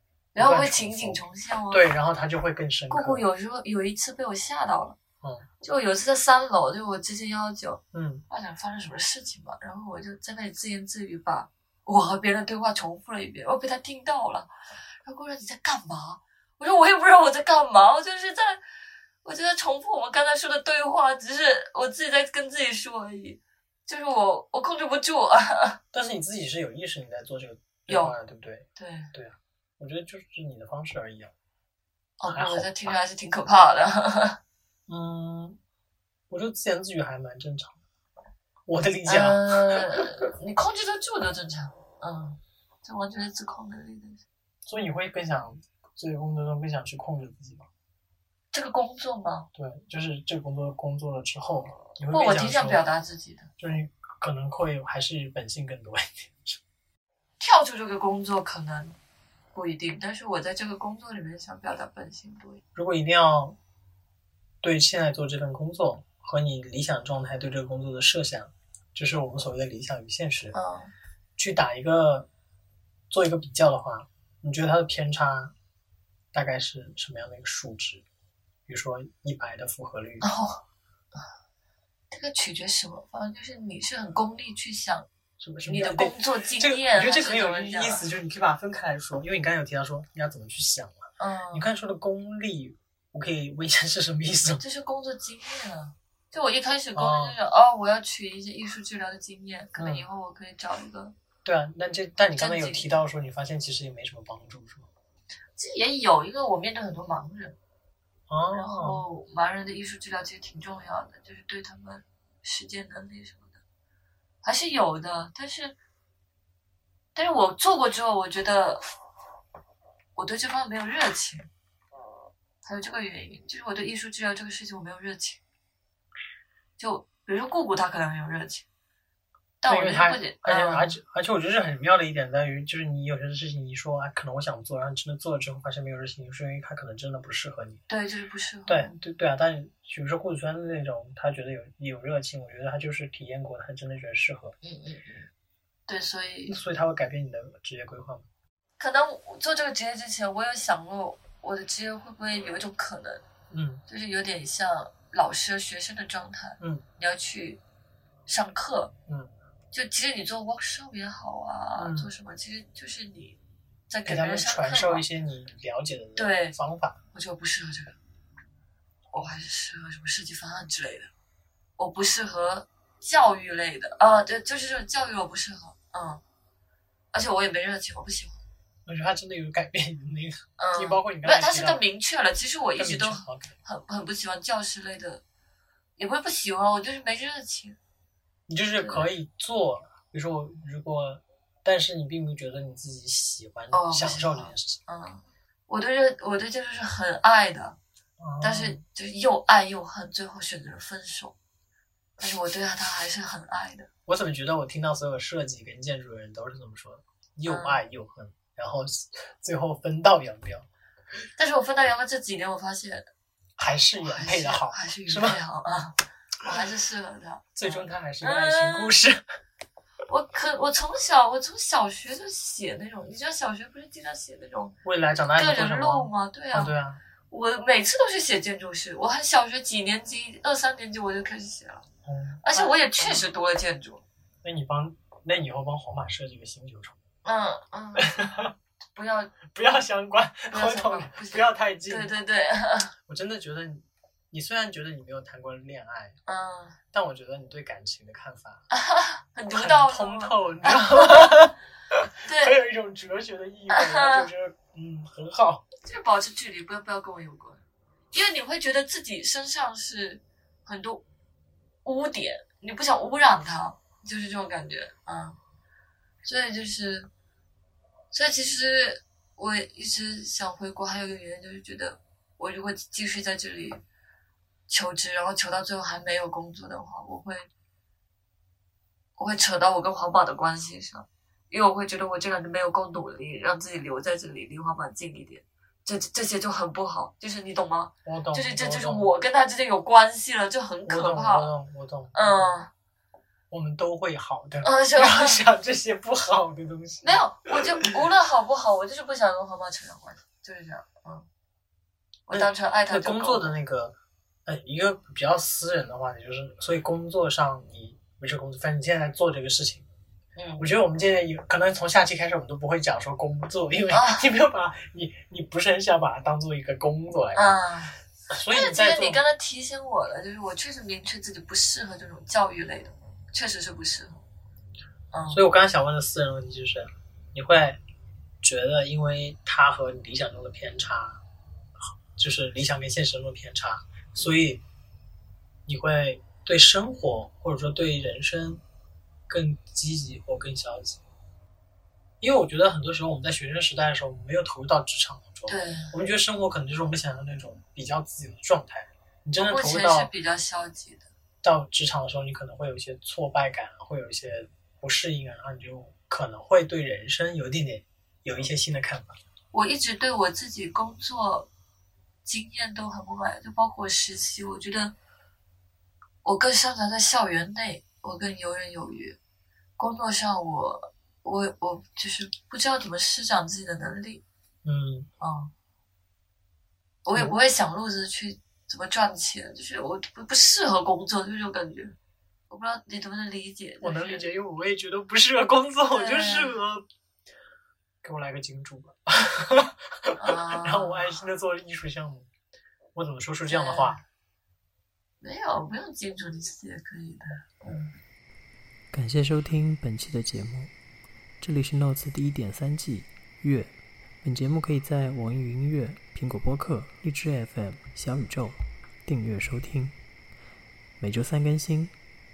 然后不断会重情景复重现哦。对，，然后他就会更深刻。姑姑有时候有一次被我吓到了，嗯就有一次在三楼，就我之前幺幺九，嗯我想发生什么事情嘛，然后我就在那里自言自语把我和别人的对话重复了一遍，我被他听到了。然后姑姑说你在干嘛？我说我也不知道我在干嘛，我就是在，我就在重复我们刚才说的对话，只是我自己在跟自己说而已，就是我我控制不住啊。 但是你自己是有意识你在做这个对有话的，对不对？对。我觉得就是你的方式而已啊。哦，还那我好这听着还是挺可怕的。嗯，我觉得自言自语还蛮正常的我的理解啊。嗯，你控制得住的正常。嗯，这完全是自控能力的。所以你会更想这个工作中更想去控制自己吗？这个工作吗？对，就是这个工作工作了之后，你会不，我更挺想想说表，达自己的。就是你可能会还是本性更多一点。跳出这个工作可能不一定，但是我在这个工作里面想表达本性多一点。如果一定要对现在做这份工作和你理想状态对这个工作的设想，就是我们所谓的理想与现实，嗯，去打一个做一个比较的话，你觉得它的偏差大概是什么样的一个数值？比如说一百的复合率，然后啊这个取决什么？反正就是你是很功利去想是不是你的对工作经这个，验，我觉得这还很是有怎么意样思，就是你可以把它分开来说，因为你刚才有提到说你要怎么去想嘛，你嗯，刚才说的功利，我可以问一下是什么意思吗？ 就是工作经验啊。就我一开始工作就是哦我要取一些艺术治疗的经验，可能嗯以后我可以找一个，对啊，那这但你刚才有正经提到说，你发现其实也没什么帮助，是吗？这也有因为我面对很多盲人，然哦，后盲人的艺术治疗其实挺重要的，就是对他们实践能力什么的，还是有的。但是，但是我做过之后，我觉得我对这方面没有热情，哦还有这个原因，就是我对艺术治疗这个事情我没有热情。就比如说顾顾他可能很有热情，但对我因就为是他，不解，而且而嗯，且而且，我觉得是很妙的一点在于，就是你有些事情你说啊，可能我想做，然后你真的做了之后发现没有热情，是因为它可能真的不适合你。对，就是不适合。对对对啊，但是比如说顾子川的那种，他觉得有有热情，我觉得他就是体验过，他真的觉得适合，嗯嗯嗯，对，所以所以他会改变你的职业规划嘛。可能我做这个职业之前，我有想过我的职业会不会有一种可能，嗯就是有点像老师和学生的状态。嗯，你要去上课。嗯，就其实你做 workshop 也好啊，嗯做什么，其实就是你在给给别他们人上传课授嘛一。些你了解的对方法。我觉得我不适合这个，我还是适合什么设计方案之类的，我不适合教育类的啊，对，就是这种教育我不适合，嗯，而且我也没热情，我不喜欢，我觉得他真的有改变你的那个，嗯，你包括你没刚有才，他是提到更明确了。其实我一更直明都确好感很很不喜欢教师类的，也不是不喜欢，我就是没热情。你就是对可以做，比如说我如果，但是你并不觉得你自己喜欢、哦享受这件事情，嗯，我对这我对这就是很爱的，但嗯是就是又爱又恨，最后选择了分手。但是我对他他还是很爱的。我怎么觉得我听到所有设计跟建筑的人都是这么说的，又嗯爱又恨，然后最后分道扬镳，但是我分道扬镳这几年，我发现还是我原还配是的好，还是是原吧配好啊，我还是适合他。最终嗯它还是一个爱情故 事。我可我从小我从小学就写那种，你知道小学不是经常写那种未来长大以个后做什人录么？吗？对啊，对啊，我每次都是写建筑师，我很小学几年级，二三年级我就开始写了，嗯，而且我也确实读了建筑，那你帮，那你以后帮皇马设计个新球场，嗯 嗯，不要不要相关，不要合相同关不行不要太近。对对对，我真的觉得你，你虽然觉得你没有谈过恋爱，嗯，但我觉得你对感情的看法很独很到是通吗，透，你知道吗？ 很对，有一种哲学的意味，我就觉 得嗯很好。就是保持距离，不要不要跟我有关，因为你会觉得自己身上是很多污点，你不想污染它，就是这种感觉，嗯，所以就是，所以其实我一直想回国，还有一个原因就是觉得，我如果继续在这里求职，然后求到最后还没有工作的话，我会我会扯到我跟环保的关系上。因为我会觉得我这两年没有够努力，让自己留在这里，离环保近一点，这这些就很不好，就是你懂吗？我懂，就是这懂就是，我跟他之间有关系了，就很我懂，可我怕。懂，我懂。嗯，我们都会好的，嗯是不吧要想这些不好的东西。 没有，我就无论好不好，我就是不想跟环保扯上关系，就是这样。嗯，我单纯爱他那就够工了作的那个，呃，一个比较私人的话题就是，所以工作上你不是工作，反正你现在在做这个事情，嗯我觉得我们现在有可能从下期开始，我们都不会讲说工作，因为啊 你没有把你你不是很想把它当做一个工作来看，啊，所以但是你其在实做你刚才提醒我了，就是我确实明确自己不适合这种教育类的，确实是不适合。嗯，所以我刚刚想问的私人问题就是，你会觉得因为它和理想中的偏差，就是理想跟现实中的偏差，所以你会对生活或者说对人生更积极或更消极？因为我觉得很多时候我们在学生时代的时候，我们没有投入到职场当中，对，我们觉得生活可能就是我们想象那种比较自由的状态。你真的目投入前是到比较消极的。到职场的时候，你可能会有一些挫败感，啊会有一些不适应啊，然后你就可能会对人生有一点点有一些新的看法。我一直对我自己工作经验都很不满，就包括实习，我觉得我更擅长在校园内，我更游刃有余。工作上我，我我就是不知道怎么施展自己的能力，嗯，嗯，我也不会想路子去怎么赚钱，就是我不不适合工作，就是这种感觉。我不知道你能不能理解，我 就能是理解，因为我也觉得不适合工作，对我就适合给我来个金主吧，啊让我安心的做艺术项目。我怎么说出这样的话？没有，不用金主，你自己也可以的。感谢收听本期的节目，这里是 Notes 第一点三季月。本节目可以在网易云音乐、苹果播客、荔枝 FM、小宇宙订阅收听，每周三更新。